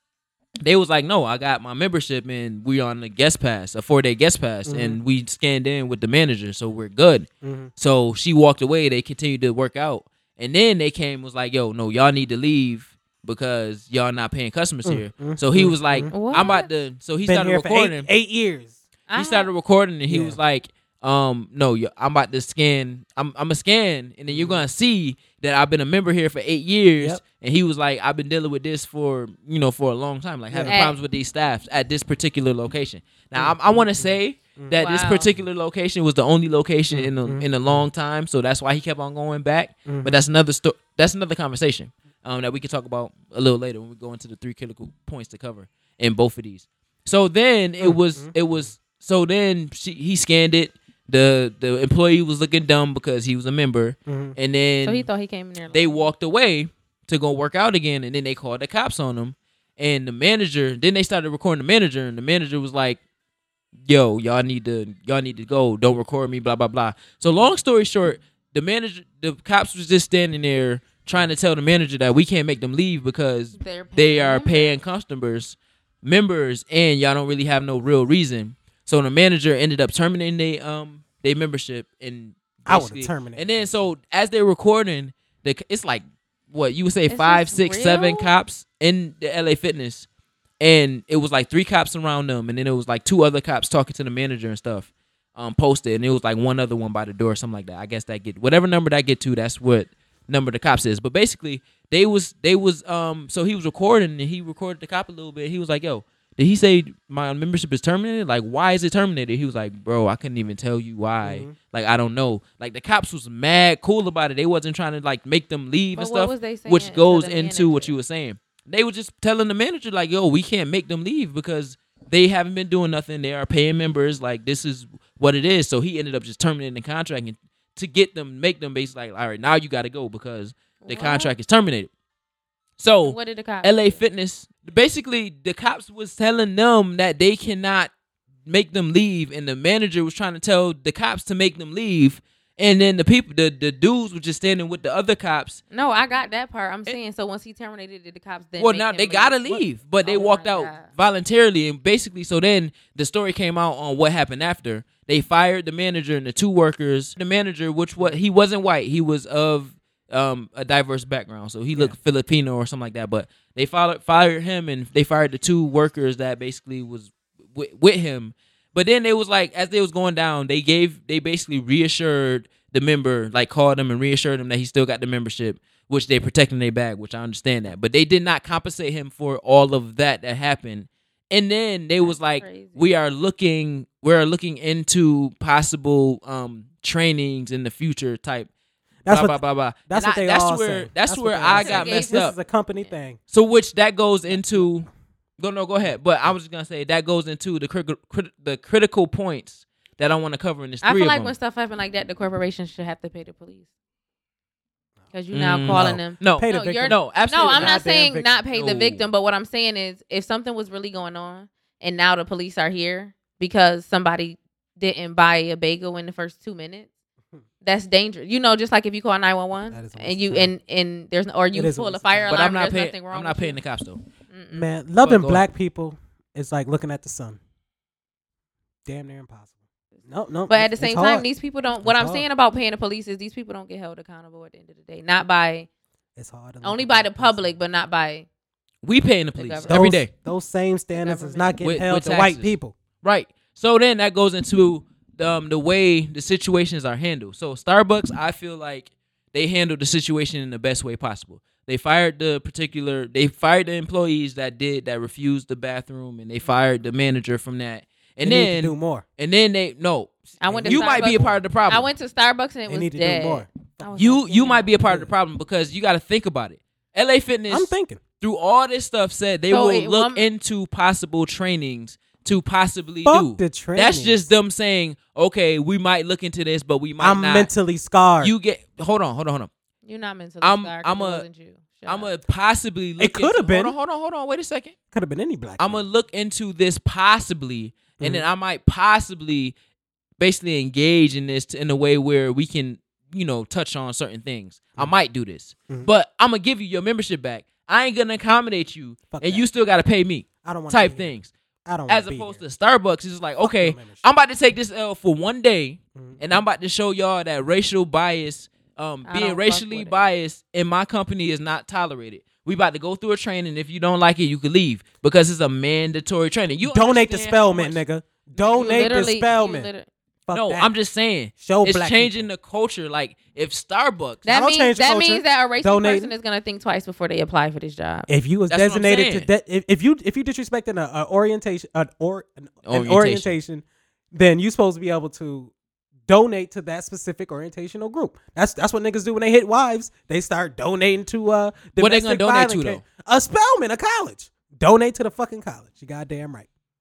they was like, "No, I got my membership, and we on the guest pass, a four day guest pass, Mm-hmm. and we scanned in with the manager, so we're good." So she walked away. They continued to work out, and then they came and was like, "Yo, no, y'all need to leave because y'all not paying customers here." So he was like, mm. "I'm about to." So he Mm. Mm-hmm. Been started here for recording. eight, eight years. I- He started recording, and he Yeah. was like, "Um, no, yo, I'm about to scan. I'm I'm a scan, and then you're gonna see that I've been a member here for eight years." Mm-hmm. Yep. And he was like, "I've been dealing with this for you know for a long time, like having Yeah. problems with these staffs at this particular location." Now Mm-hmm. I, I want to say. That this Wow. particular location was the only location in a, Mm-hmm. in a long time, so that's why he kept on going back. But that's another sto- that's another conversation um, that we can talk about a little later when we go into the three critical points to cover in both of these. So then it was it was so then she he scanned it. The the employee was looking dumb because he was a member, and then So he thought he came in there. they walked away to go work out again, and then they called the cops on him. And the manager then they started recording the manager, and the manager was like, "Yo, y'all need to y'all need to go. Don't record me." Blah blah blah. So long story short, the manager the cops was just standing there trying to tell the manager that we can't make them leave because They're they are paying paying customers members and y'all don't really have no real reason. So the manager ended up terminating they um their membership and I would've basically- terminated. And then so as they're recording, the it's like what you would say this five, six, real? seven cops in the LA Fitness, and it was like three cops around them, and then it was like two other cops talking to the manager and stuff. Um, posted, and it was like one other one by the door, or something like that. I guess that get whatever number that get to, that's what number the cops is. But basically, they was they was um, so he was recording, and he recorded the cop a little bit. He was like, "Yo, did he say my membership is terminated? Like, why is it terminated? He was like, bro, I couldn't even tell you why. Mm-hmm. Like, I don't know. Like, the cops was mad cool about it. They wasn't trying to like make them leave But and what stuff, was they saying which to goes the into what manager? you were saying. They were just telling the manager like, yo, we can't make them leave because they haven't been doing nothing. They are paying members. Like, this is what it is. So he ended up just terminating the contract and to get them, make them basically like, all right, now you got to go because the What? contract is terminated. So What did the cop? LA Fitness. Basically, the cops was telling them that they cannot make them leave, and the manager was trying to tell the cops to make them leave. And then the people, the, the dudes were just standing with the other cops. No, I got that part. I'm saying so. Once he terminated, did the cops then? well, make now him they gotta leave, but they Oh my walked out God. voluntarily. And basically, so then the story came out on what happened after. They fired the manager and the two workers. The manager, which was he wasn't white, he was of um, a diverse background, so he looked Filipino or something like that. But they fired fired him, and they fired the two workers that basically was with, with him. But then they was like, as they was going down, they gave they basically reassured the member, like called him and reassured him that he still got the membership, which they protecting their bag, which I understand that. But they did not compensate him for all of that that happened. And then they was like, crazy. we are looking, we are looking into possible um trainings in the future type. That's blah, what- blah, blah, blah. That's And what I- they that's all where say. that's, what where they all I say. got This messed This up. is a company thing. So which that goes into go no go ahead, but I was just gonna say that goes into the crit- crit- the critical points that I want to cover in this. I three feel of like them. when stuff happen like that, the corporation should have to pay the police. Because you're now calling them. Mm, no, Pay the no, you're, victim. no, absolutely. no, I'm not. not Goddamn saying victim. not pay the No. victim, but what I'm saying is if something was really going on and now the police are here because somebody didn't buy a bagel in the first two minutes, that's dangerous. You know, just like if you call nine one That one is a waste and of you time. and and there's no, or you It is a pull waste a of fire alarm, But I'm not there's paying. nothing wrong I'm not with paying you. the cops though. Mm-mm. Man, loving Mm-hmm. go on. black people is like looking at the sun. Damn near impossible. No, no. But at the it's- same it's time, hard. these people don't. What It's I'm hard. saying about paying the police is these people don't get held accountable at the end of the day. Not by it's hard. to only look by at the that person. public, but not by We paying the police government. every Those- day. Those same standards is government. not getting With- held with to white taxes. people. Right. So then that goes into the, um, the way the situations are handled. So Starbucks, I feel like they handled the situation in the best way possible. They fired the particular, they fired the employees that did that refused the bathroom, and they fired the manager from that. And They need to then do more. and then they no, I went to you might be a Starbucks. part of the problem. I went to Starbucks and They it was need to do dead. more. I was you like, you damn. might be a part of the problem because you got to think about it. LA Fitness I'm thinking. through all this stuff said they So will it- look one- into possible trainings to possibly Fuck do. the That's trainings. just them saying, okay, we might look into this, but we might I'm not. mentally scarred. you get hold on, hold on, hold on. You're not mentally I'm- I'm, I'm I'm a- you. Shut I'm up. gonna possibly. Look could have into- been. Hold on, hold on, hold on. Wait a second. could have been any black. I'm gonna man. look into this possibly, and Mm-hmm. then I might possibly, basically engage in this in a way where we can, you know, touch on certain things. I Mm-hmm. might do this, but I'm gonna give you your membership back. I ain't gonna accommodate you, Fuck and that. you still gotta pay me. I don't wanna type be here. things. I don't. as wanna be opposed here. to Starbucks, it's just like, okay, no membership. I'm about to take this L for one day, Mm-hmm. and I'm about to show y'all that racial bias, um, I don't being fuck racially with it. biased in my company is not tolerated. We about to go through a training. If you don't like it, you can leave because it's a mandatory training. You donate to understand how Spellman, much- nigga. You Donate to literally- you Spellman. liter- Fuck No, that. I'm just saying, Show it's black changing the culture. Like if Starbucks, I That don't change means that culture. means that a racist Donating. person is gonna think twice before they apply for this job. If you was That's what I'm designated to saying. de- if, if you if you disrespecting a, a orientation an or an orientation. Orientation. an orientation, then you supposed to be able to donate to that specific orientational group. That's that's what niggas do when they hit wives. They start donating to uh What they gonna domestic donate to, violence ca- A Spellman, a college. Donate to the fucking college. You goddamn right.